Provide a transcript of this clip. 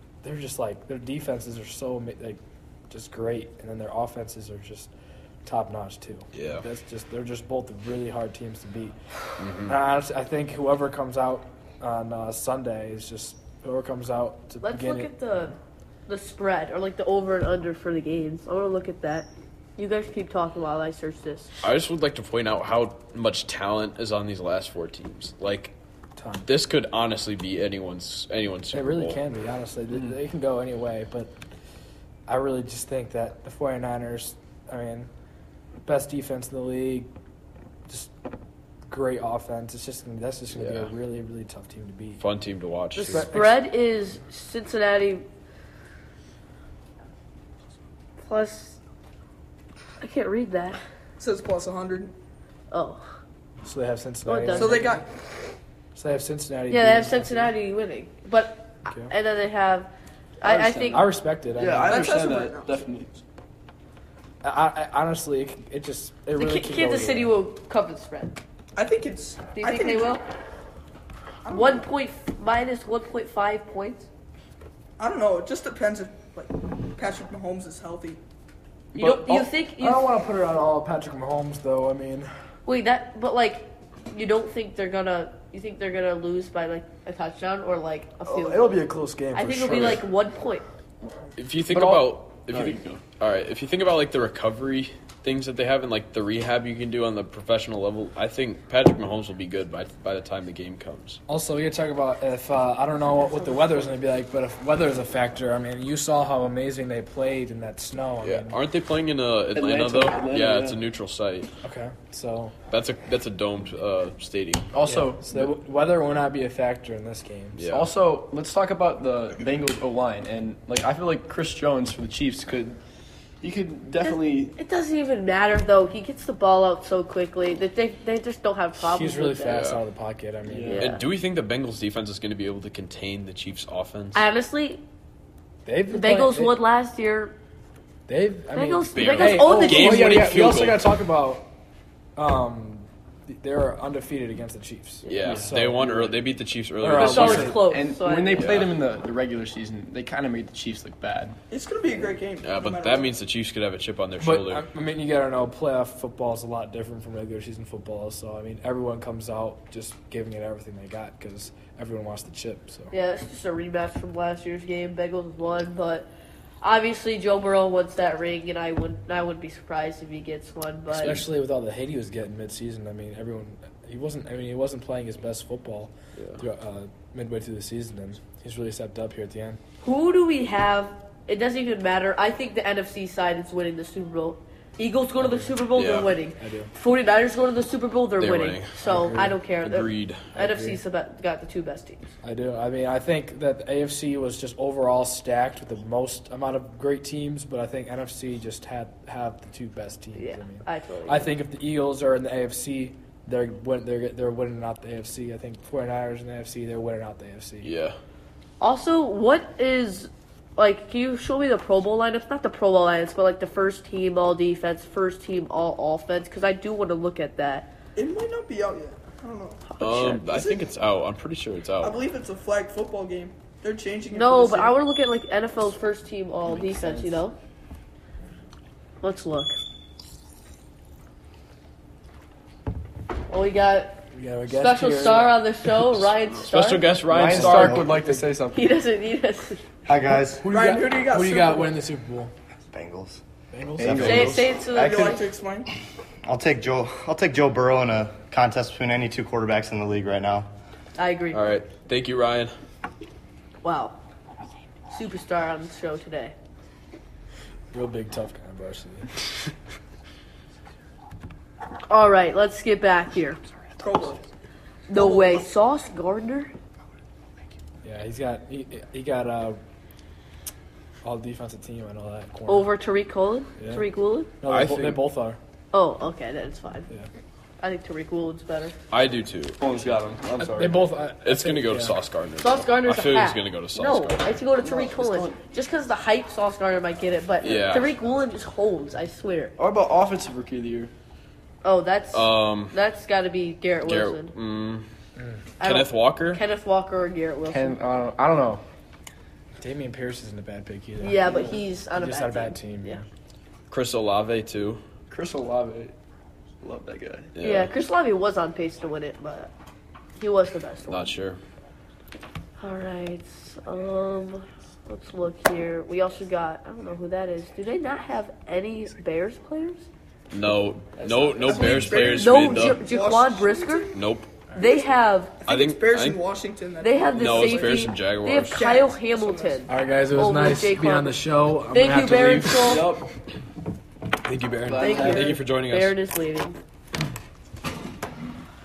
they're just like their defenses are so ama- like just great, and then their offenses are just top notch too. Yeah. that's just they're just both really hard teams to beat. And I, honestly, I think whoever comes out on uh, Sunday is just whoever comes out to let's begin look it. at the the spread or like the over and under for the games. I want to look at that. You guys keep talking while I search this. I just would like to point out how much talent is on these last four teams. Like, Ton. this could honestly be anyone's anyone's It Super really Bowl. can be, honestly. They, they can go any way, but I really just think that the 49ers, I mean, best defense in the league, just great offense. It's just that's just going to Yeah. be a really, really tough team to beat. Fun team to watch. The too. Spread- spread is Cincinnati plus. I can't read that. It says plus 100. Oh, So they have Cincinnati. does- So they got so they have Cincinnati. yeah, they have beating- Cincinnati winning, but Okay. and then they have. I, I think I respect it. I Yeah, mean, I That's understand us right that. now. Definitely. I, I, honestly, it, it just it the really K- could go Kansas either City way. will cover the spread. I think it's. Do you I think, they it's- will? I don't One know. point minus one point five points. I don't know. It just depends if like Patrick Mahomes is healthy. You But- don't. You oh, think? I You, don't want to put it on all Patrick Mahomes, though. I mean, wait, that. But like, you don't think they're gonna. You think they're gonna lose by like a touchdown or like a field? Oh, it'll be a close game. I for think sure. it'll be like one point. If you think But all- about Oh, if you think, all right, if you think about like the recovery things that they have and like the rehab you can do on the professional level, I think Patrick Mahomes will be good by by the time the game comes. Also, we could talk about if uh, I don't know what, what the weather is going to be like, but if weather is a factor, I mean, you saw how amazing they played in that snow. I Yeah, mean, aren't they playing in uh, Atlanta, Atlanta, though? Atlanta, yeah, it's a yeah. neutral site. okay, so That's a that's a domed uh, stadium. Also, yeah, so the w- weather will not be a factor in this game. Yeah. Also, let's talk about the Bengals O line, and like I feel like Chris Jones for the Chiefs could, he could definitely. It doesn't even matter though. He gets the ball out so quickly that they they just don't have So problems. he's really with it. fast Yeah. out of the pocket. I mean, Yeah. And do we think the Bengals defense is going to be able to contain the Chiefs offense? I honestly, they've the been Bengals playing, won last year. They, they've I mean, Bengals, the barely. Bengals hey, own oh, the game game Chiefs. yeah, winning yeah, we field also goal. got to talk about um, they're undefeated against the Chiefs. yeah, So- they won. Early, they beat the Chiefs earlier. Or, uh, this It's always year. close. And Oh, so I when they don't- played them in the, the regular season, they kind of made the Chiefs look bad. It's gonna be a great game. Yeah, no but matter that what. means the Chiefs could have a chip on their But shoulder. I- I mean, you gotta know, playoff football is a lot different from regular season football. So I mean, everyone comes out just giving it everything they got because everyone wants the chip. So yeah, it's just a rematch from last year's game. Bengals won, but obviously Joe Burrow wants that ring, and I wouldn't I wouldn't be surprised if he gets one. But especially with all the hate he was getting midseason, I mean, everyone he wasn't. I mean, he wasn't playing his best football throughout, uh, midway through the season, and he's really stepped up here at the end. Who do we have? It doesn't even matter. I think the NFC side is winning the Super Bowl. Eagles go to the Super Bowl, Yeah, they're winning. I do. 49ers go to the Super Bowl, they're, They're winning. winning. So Agreed. I don't care. The Agreed. NFC's about, got the two best teams. I do. I mean, I think that the AFC was just overall stacked with the most amount of great teams, but I think NFC just had have the two best teams. Yeah, I mean, I totally. I agree. think if the Eagles are in the AFC, they're win- they're they're winning out the AFC. I think 49ers in the AFC, they're winning out the AFC. yeah, Also, what is like? Can you show me the Pro Bowl lineups? Not the Pro Bowl lineups, but like the first team all defense, first team all offense. Because I do want to look at that. it might not be out yet. I don't know. um, I think it's out. I'm pretty sure it's I out. believe it's a flag football game. They're changing. It No, for but this I year. want to look at like NFL's first team all defense. You know. Let's look. Well, Oh, we got We got our guest special here. star on the show, Ryan Stark. Special guest Ryan, Ryan Stark. Stark would like to say something. He doesn't need us. Hi guys. Who do you Ryan, got? who do you got Super Bowl? winning the Super Bowl? Bengals. Bengals. Say, say it to the. I Would you could- like to explain? I'll take Joe. I'll take Joe Burrow in a contest between any two quarterbacks in the league right now. I agree. All right, thank you, Ryan. Wow. Superstar on the show today. Real big tough guy on varsity. All right, let's get back here. Pro Bowl. No way, Sauce Gardner. Yeah, he's got he, he got uh, all defensive team and all that. Corner. Over Tariq Colin? Yeah. Tariq Woolen? No, I they, bo- think- they both are. Oh, okay, that's fine. Yeah. I think Tariq Woolen's better. I do too. Someone's got him. I'm sorry. They both. uh, I, It's gonna go to yeah. Sauce Gardner. Sauce Gardner's I feel a like it's hack. gonna go to Sauce No, Gardner. I have to go to Tariq Colin. Just because the hype Sauce Gardner might get it, but Yeah. Tariq Woolen just holds, I swear. What about offensive rookie of the year? Oh, that's Um, that's got to be Garrett Wilson. Garrett, mm, I don't- Kenneth Walker. Kenneth Walker or Garrett Wilson. And uh, I don't know. Damian Pierce isn't a bad pick either. yeah, but he's on a just bad on a bad team. team, Yeah. Chris Olave too. Chris Olave. Love that guy. Yeah. Chris Lobby was on pace to win it, but he was the best one. Not sure. All right. Um, Let's look here. We also got I don't know who that is. Do they not have any Bears players? No, no, no Bears players. No, made Ja- the, Jaquan Brisker. nope. They have I think, Bears I in think Washington. That they have the No, it's safety. Bears and Jaguars. They have Kyle Hamilton. All right, guys, it was Oh, with nice Jaquan. being on the show. I'm Thank you, gonna Baron have to leave. Soul. Thank you, Baron. Thank you. thank you for joining us. Baron is leaving.